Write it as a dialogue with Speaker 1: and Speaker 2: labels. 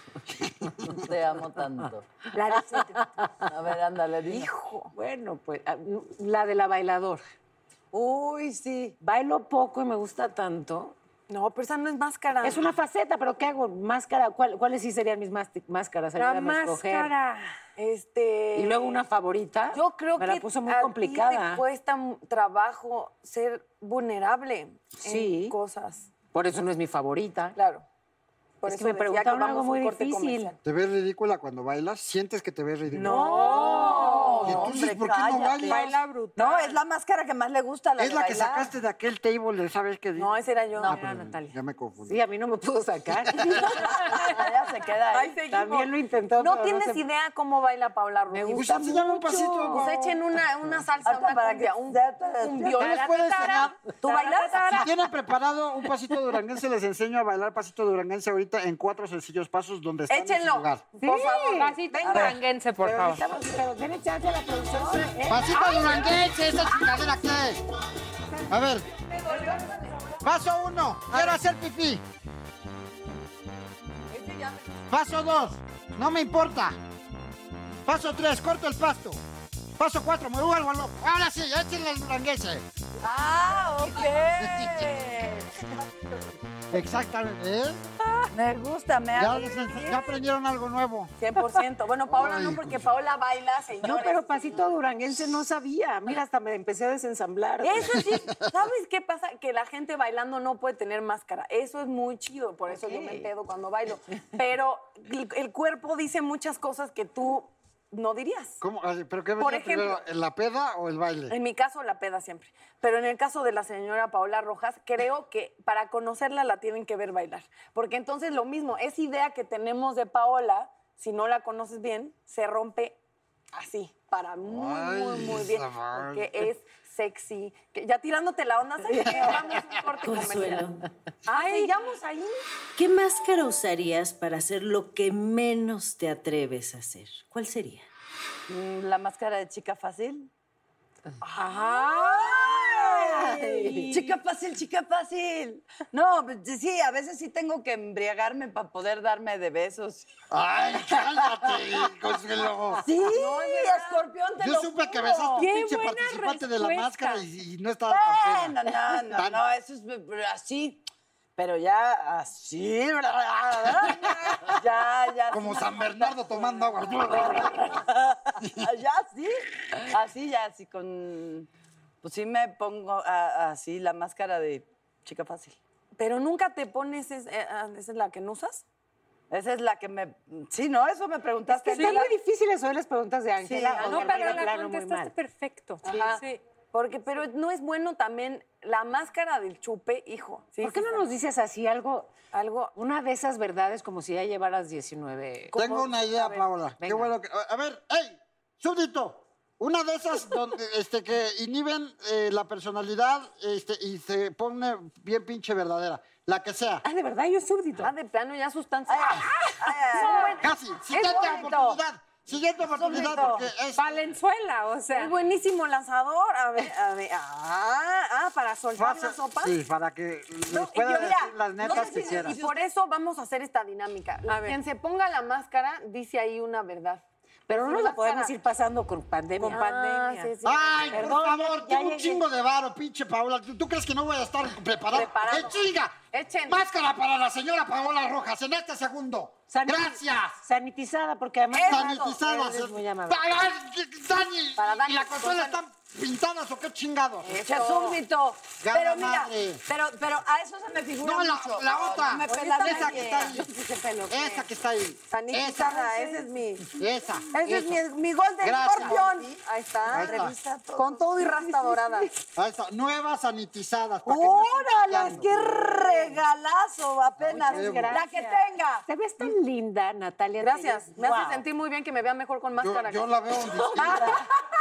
Speaker 1: Te amo tanto.
Speaker 2: La
Speaker 1: A ver, ándale, dime.
Speaker 2: Hijo. Bueno, pues ah, no, la de la bailador.
Speaker 1: Uy, sí.
Speaker 2: Bailo poco y me gusta tanto.
Speaker 3: No, pero esa no es máscara.
Speaker 2: Es una faceta, pero ¿qué hago? Máscara, ¿cuál- ¿cuáles sí serían mis masti- máscaras?
Speaker 4: La
Speaker 2: Ayúdame a escoger.
Speaker 4: máscara.
Speaker 3: Este.
Speaker 2: Y luego una favorita.
Speaker 3: Yo creo
Speaker 2: me
Speaker 3: que.
Speaker 2: la puso muy
Speaker 3: a ti
Speaker 2: complicada.
Speaker 3: Te cuesta mu- trabajo ser vulnerable
Speaker 2: Sí.
Speaker 3: en cosas.
Speaker 2: Por eso no es mi favorita.
Speaker 3: Claro.
Speaker 2: Es que me
Speaker 3: decía
Speaker 2: preguntaron
Speaker 3: vamos
Speaker 2: algo
Speaker 3: a un
Speaker 2: muy
Speaker 3: corte
Speaker 2: difícil.
Speaker 3: comercial.
Speaker 5: ¿Te ves ridícula cuando bailas? ¿Sientes que te ves ridícula?
Speaker 3: No.
Speaker 5: ¿Y entonces
Speaker 1: hombre,
Speaker 5: por qué no
Speaker 1: cállate.
Speaker 5: bailas?
Speaker 4: Baila brutal.
Speaker 1: No, es la máscara que más le gusta. La
Speaker 5: Es
Speaker 1: de
Speaker 5: la que
Speaker 1: bailar.
Speaker 5: sacaste de aquel table, ¿sabes qué digo?
Speaker 3: No, esa era yo.
Speaker 5: Ah, perdón, Ya me confundí.
Speaker 2: Sí, a mí no me pudo sacar.
Speaker 1: Ella se queda ahí.
Speaker 2: También lo intentó.
Speaker 3: No
Speaker 2: pero
Speaker 3: tienes
Speaker 2: se-
Speaker 3: idea cómo baila Paula Rubio.
Speaker 5: Pues enséñame un pasito.
Speaker 3: Pues
Speaker 5: guau.
Speaker 3: echen una, una salsa,
Speaker 1: Hasta
Speaker 3: una
Speaker 1: para
Speaker 3: cumbia,
Speaker 1: que
Speaker 3: un,
Speaker 1: ya te-
Speaker 3: un
Speaker 1: ya
Speaker 3: viola.
Speaker 5: te les puedes enseñar.
Speaker 3: ¿Tú bailas?
Speaker 5: Si tienen preparado un pasito duranguense, les enseño a bailar pasito duranguense ahorita en cuatro sencillos pasos donde están en su
Speaker 3: Échenlo.
Speaker 5: lugar.
Speaker 4: Por favor, pasito duranguense, por favor.
Speaker 2: Pero tiene chance la producción. ¿eh?
Speaker 5: Pasito duranguense, esa chingadera qué es. A ver. Paso uno, quiero hacer pipí. Paso dos, no me importa. Paso tres, corto el pasto. Paso cuatro, me vuelvo loco. Ahora sí, échenle el duranguense.
Speaker 1: Ah, ok.
Speaker 5: Exactamente, ¿eh?
Speaker 1: Me gusta, me
Speaker 5: Ya,
Speaker 1: hace.
Speaker 5: les ense- ya aprendieron algo nuevo.
Speaker 3: 100%. Bueno, Paola no,
Speaker 5: Ay,
Speaker 3: porque Paola baila,
Speaker 2: No,
Speaker 3: señores.
Speaker 2: pero Pasito Duranguense no sabía. Mira, hasta me empecé a desensamblar.
Speaker 3: Eso sí, ¿sabes qué pasa? Que la gente bailando no puede tener máscara. Eso es muy chido, por eso yo me pedo cuando bailo. Pero el, el cuerpo dice muchas cosas que tú no dirías.
Speaker 5: ¿Cómo? Ay, ¿Pero qué
Speaker 3: Por
Speaker 5: venía
Speaker 3: ejemplo-
Speaker 5: primero, la peda o el baile?
Speaker 3: En mi caso, la peda siempre. Pero en el caso de la señora Paola Rojas, creo que para conocerla la tienen que ver bailar. Porque entonces lo mismo, esa idea que tenemos de Paola, si no la conoces bien, se rompe así, para muy, muy,
Speaker 5: Ay,
Speaker 3: muy bien.
Speaker 5: esa madre.
Speaker 3: Porque es sexy. Que ya tirándote la onda, ¿sabes qué? Vamos a un corte
Speaker 6: Consuelo,
Speaker 3: comercial. Ay, sigamos ahí.
Speaker 6: ¿qué máscara usarías para hacer lo que menos te atreves a hacer? ¿Cuál sería?
Speaker 1: Mm, La máscara de chica fácil. Ay. Chica fácil, chica fácil. No, pues sí, a veces sí tengo que embriagarme para poder darme de besos.
Speaker 5: Ay, cállate, Consuelo.
Speaker 1: Sí,
Speaker 5: No,
Speaker 1: escorpión, te
Speaker 5: Ah, Yo
Speaker 1: lo
Speaker 5: supe que
Speaker 1: juro.
Speaker 5: besaste a un pinche participante de la
Speaker 1: respuesta.
Speaker 5: máscara y, y no estaba tan
Speaker 1: Bueno, no, no,
Speaker 5: Tan-
Speaker 1: no, eso es eh, así. Pero ya así. Ya, ya.
Speaker 5: Como San Bernardo tomando agua.
Speaker 1: Ya así. Así, ya así con. Pues sí me pongo a- así la máscara de chica fácil.
Speaker 3: Pero nunca te pones, es- eh, ah, esa es la que no usas.
Speaker 1: Esa es la que me. Sí, no, eso me preguntaste.
Speaker 2: Está muy difícil eso de las preguntas de Ángela.
Speaker 1: Sí,
Speaker 5: Ah,
Speaker 2: o
Speaker 1: no,
Speaker 2: de
Speaker 1: pero
Speaker 2: Almeida
Speaker 1: la
Speaker 2: Plano, muy
Speaker 3: contestaste
Speaker 2: mal.
Speaker 4: Perfecto.
Speaker 3: Ajá. Porque, pero no es bueno también la máscara del chupe, hijo. Sí,
Speaker 2: ¿Por qué
Speaker 3: sí,
Speaker 2: no
Speaker 3: sí.
Speaker 2: nos dices así algo, algo, una de esas verdades como si ya llevaras 19?
Speaker 5: Tengo una idea, Paola. Qué
Speaker 2: venga.
Speaker 5: bueno que. A ver, ¡ey! ¡Súbdito! Una de esas donde, este, que inhiben eh, la personalidad este, y se pone bien pinche verdadera. La que sea.
Speaker 2: Ah, de verdad, yo súbdito.
Speaker 3: Ah, de plano ya sustancia.
Speaker 5: Ah, Casi. Siguiente
Speaker 3: bonito.
Speaker 5: oportunidad. Ah, Siguiente oportunidad
Speaker 3: bonito.
Speaker 5: porque es.
Speaker 4: Valenzuela, o sea.
Speaker 3: Es buenísimo lanzador. A ver, a ver. Ah, ah, para soltar
Speaker 5: Fácil.
Speaker 3: la sopa.
Speaker 5: Sí, para que
Speaker 3: No,
Speaker 5: les
Speaker 3: y yo,
Speaker 5: pueda
Speaker 3: mira,
Speaker 5: decir las
Speaker 3: no
Speaker 5: netas
Speaker 3: sé
Speaker 5: que
Speaker 3: si-
Speaker 5: quieran.
Speaker 3: Y por eso vamos a hacer esta dinámica.
Speaker 4: A ver.
Speaker 3: Quien se ponga la máscara dice ahí una verdad.
Speaker 2: Pero no
Speaker 3: sin
Speaker 2: nos la podemos
Speaker 3: máscara.
Speaker 2: ir pasando con pandemia.
Speaker 3: Con pandemia.
Speaker 5: Ay,
Speaker 2: Perdón,
Speaker 5: por
Speaker 2: ya-
Speaker 5: favor,
Speaker 2: ya
Speaker 5: tengo un
Speaker 2: llegué.
Speaker 5: chingo de varo, pinche Paola. ¿Tú, tú crees que no voy a estar preparado?
Speaker 3: Preparado.
Speaker 5: ¡Eh, chinga!
Speaker 3: Echen.
Speaker 5: Máscara para la señora Paola Rojas en este segundo.
Speaker 2: Sanit-
Speaker 5: Gracias.
Speaker 2: Sanitizada, porque además.
Speaker 5: Sanitizadas.
Speaker 2: Eres muy amable.
Speaker 5: Para Dani.
Speaker 3: Para Dani
Speaker 5: y la consola
Speaker 3: González.
Speaker 5: están pintadas o qué chingados.
Speaker 3: Eche súbdito.
Speaker 5: Gana
Speaker 3: Pero mira,
Speaker 5: madre.
Speaker 3: pero, pero a eso se me figura
Speaker 5: No, la,
Speaker 3: mucho.
Speaker 5: la otra.
Speaker 3: No me pela
Speaker 5: esa
Speaker 3: nadie.
Speaker 5: que está ahí.
Speaker 3: Sí, pelo.
Speaker 5: Esa que está ahí. Esa.
Speaker 3: Sanitizada, ese es mi...
Speaker 5: Esa.
Speaker 3: Ese es
Speaker 5: esa.
Speaker 3: mi, mi gol de
Speaker 5: Gracias.
Speaker 3: escorpión. Ahí
Speaker 2: ah,
Speaker 3: está.
Speaker 5: Ahí está.
Speaker 3: Revista todo. Con todo y rasta dorada.
Speaker 5: Ahí está. Nuevas sanitizadas. para que
Speaker 2: Uh.
Speaker 5: no estén
Speaker 1: órale
Speaker 5: chillando.
Speaker 1: ¡Qué regalazo! Apenas.
Speaker 5: Muchas
Speaker 1: La que tenga.
Speaker 2: Te ves tan linda, Natalia.
Speaker 3: Gracias.
Speaker 2: Telles.
Speaker 3: Me
Speaker 2: Wow.
Speaker 3: hace sentir muy bien que me vea mejor con máscara. Ah,
Speaker 5: Yo, yo la veo distinta.